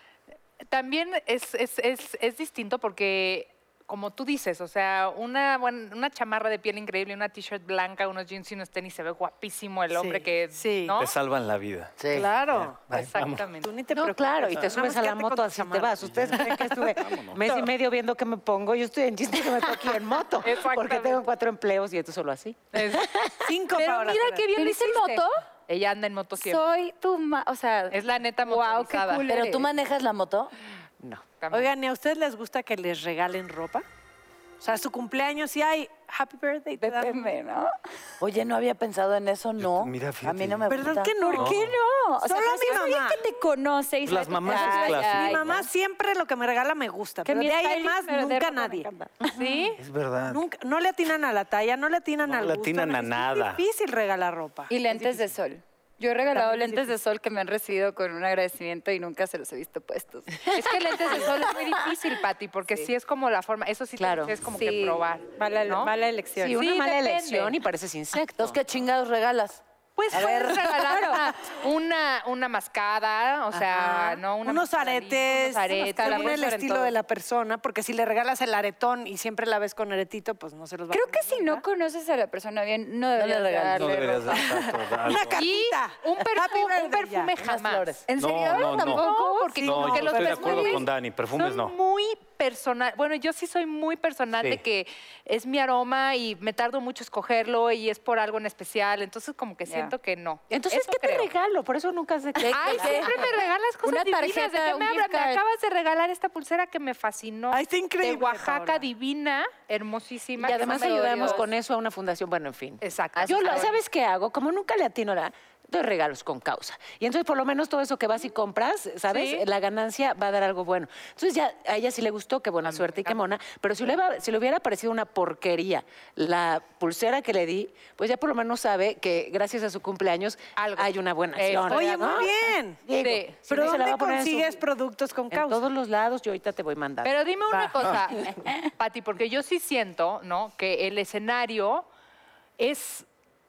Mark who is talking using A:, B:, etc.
A: también es, es- es- es distinto porque, como tú dices, o sea, una, buen- una chamarra de piel increíble, una t-shirt blanca, unos jeans y unos tenis, se ve guapísimo el hombre
B: Sí,
A: que...
B: sí.
A: ¿no?
C: Te salvan la vida.
D: Sí.
B: Claro.
A: Exactamente.
B: Tú ni te
E: no,
B: preocupes.
E: claro, y te
B: Nada
E: subes
B: más
E: a la
B: quédate con
E: moto
B: tu
E: así te
B: chamarra.
E: vas. Ustedes creen que estuve mes y medio viendo qué me pongo. Yo estoy en chiste que me toqué en moto. Porque tengo
A: Exactamente.
E: cuatro empleos y esto solo así.
A: Es-
B: Cinco
A: pero
B: para ahora,
A: mira
B: Fran.
A: qué bien
F: ¿Pero
A: lo
F: hice en
A: hiciste.
F: moto?
A: Ella anda en moto siempre.
F: soy tu ma- O sea,
A: Es la neta
F: Guau, qué
A: motorizada.
F: cool
D: ¿Pero
F: eres.
D: tú manejas la moto?
E: No.
A: También.
B: Oigan, ¿y a ustedes les gusta que les regalen ropa? O sea, su cumpleaños y hay happy birthday. te dan-
F: Depende, ¿no?
D: Oye, no había pensado en eso, no.
C: mira,
D: a
C: fíjate.
D: mí no me gusta.
B: ¿Verdad que no?
F: ¿Por qué no? O sea,
B: Solo
F: pero si
B: mi
F: es alguien
B: mamá.
F: que te conoce y
C: Las
F: sabe tu
C: mamás es
F: talla,
C: clásico.
B: Mi
F: y-
B: mamá siempre lo que me regala me gusta, pero
F: mi
B: de ahí en
F: stylist
B: más
F: me lo
B: nunca
F: derropa, me
B: nadie.
F: encanta.
A: ¿Sí?
C: Es verdad.
B: Nunca, no le atinan a la talla, no le atinan
C: No
B: al
C: le
B: gusto,
C: atinan
B: no-
C: a
B: es muy
C: nada.
B: difícil regalar ropa.
F: Y lentes de sol. Yo he regalado lentes de sol que me han recibido con un agradecimiento y nunca se los he visto puestos.
A: Es que lentes de sol es muy difícil, Pati, porque sí, es como la forma, eso sí
E: Claro.
A: claro. es como
F: Sí,
A: que probar.
F: Mala,
A: ¿no?
F: mala elección.
E: Sí, una
A: Sí,
E: mala
A: depende.
E: elección y pareces
B: Ah,
E: insecto.
D: Entonces, ¿qué chingados regalas?
A: Pues puedes regalar una, una, una mascada, o sea,
B: Ajá.
A: ¿no? Una
B: unos
A: mascarilla,
B: aretes,
A: Unos aretes.
B: según
A: la
B: el
A: mujer en
B: estilo
A: todo.
B: de la persona, porque si le regalas el aretón y siempre la ves con aretito, pues no se los va
F: Creo
B: a
F: que
B: poner
F: si no conoces a la persona bien, no deberías
D: regalas.
C: No
F: regalarle
C: deberías
F: ropa.
C: dar tanto, dar
B: Una
C: algo.
B: ca-
A: Y
B: Tita.
A: un
B: Happy
A: perfume,
B: birthday,
A: un perfume
B: ya.
A: jamás.
F: ¿En
C: No,
F: serio?
C: no, no.
F: ¿Tampoco?
A: porque,
C: No,
A: porque
C: yo
A: los
C: estoy de
A: perfumes
C: acuerdo con Dani, perfumes
A: son
C: no.
A: muy personal. Bueno, yo sí soy muy personal
C: Sí.
A: de que es mi aroma y me tardo mucho escogerlo y es por algo en especial. Entonces, como que
F: Ya.
A: siento que no.
E: Entonces,
A: Eso
E: ¿qué te
A: creo.
E: regalo? Por eso nunca sé qué.
A: Ay, siempre me regalas cosas
F: Una
A: divinas.
F: tarjeta,
A: ¿De qué
F: un
A: me
F: gift
A: hablas? Me
F: card.
A: acabas de regalar esta pulsera que me fascinó.
B: Ay, está increíble,
A: De Oaxaca,
B: Paola.
A: divina, hermosísima.
E: Y
A: que
E: además
A: son de
E: ayudamos
A: Dios.
E: con eso a una fundación. Bueno, en fin.
A: Exacto.
E: Yo, lo-
A: Así-
E: ¿sabes qué hago? Como nunca le atino, la, doy regalos con causa. Y entonces por lo menos todo eso que vas y compras, ¿sabes? La ganancia va a dar algo bueno. Entonces ya a ella sí le gustó, qué buena suerte y qué mona, pero si le, va- si le hubiera parecido una porquería la pulsera que le di, pues ya por lo menos sabe que gracias a su cumpleaños
A: Algo.
E: hay una buena
A: Eso.
E: acción.
B: Oye,
E: ¿no?
B: muy bien.
E: Digo,
A: Sí.
E: si
B: ¿Pero
E: no se la
B: dónde
E: va a poner en su-
B: consigues productos con
E: En
B: causa?
E: todos los lados, yo ahorita te voy mandando.
A: Pero dime una cosa, Pati, porque yo sí siento, ¿no? Que el escenario es,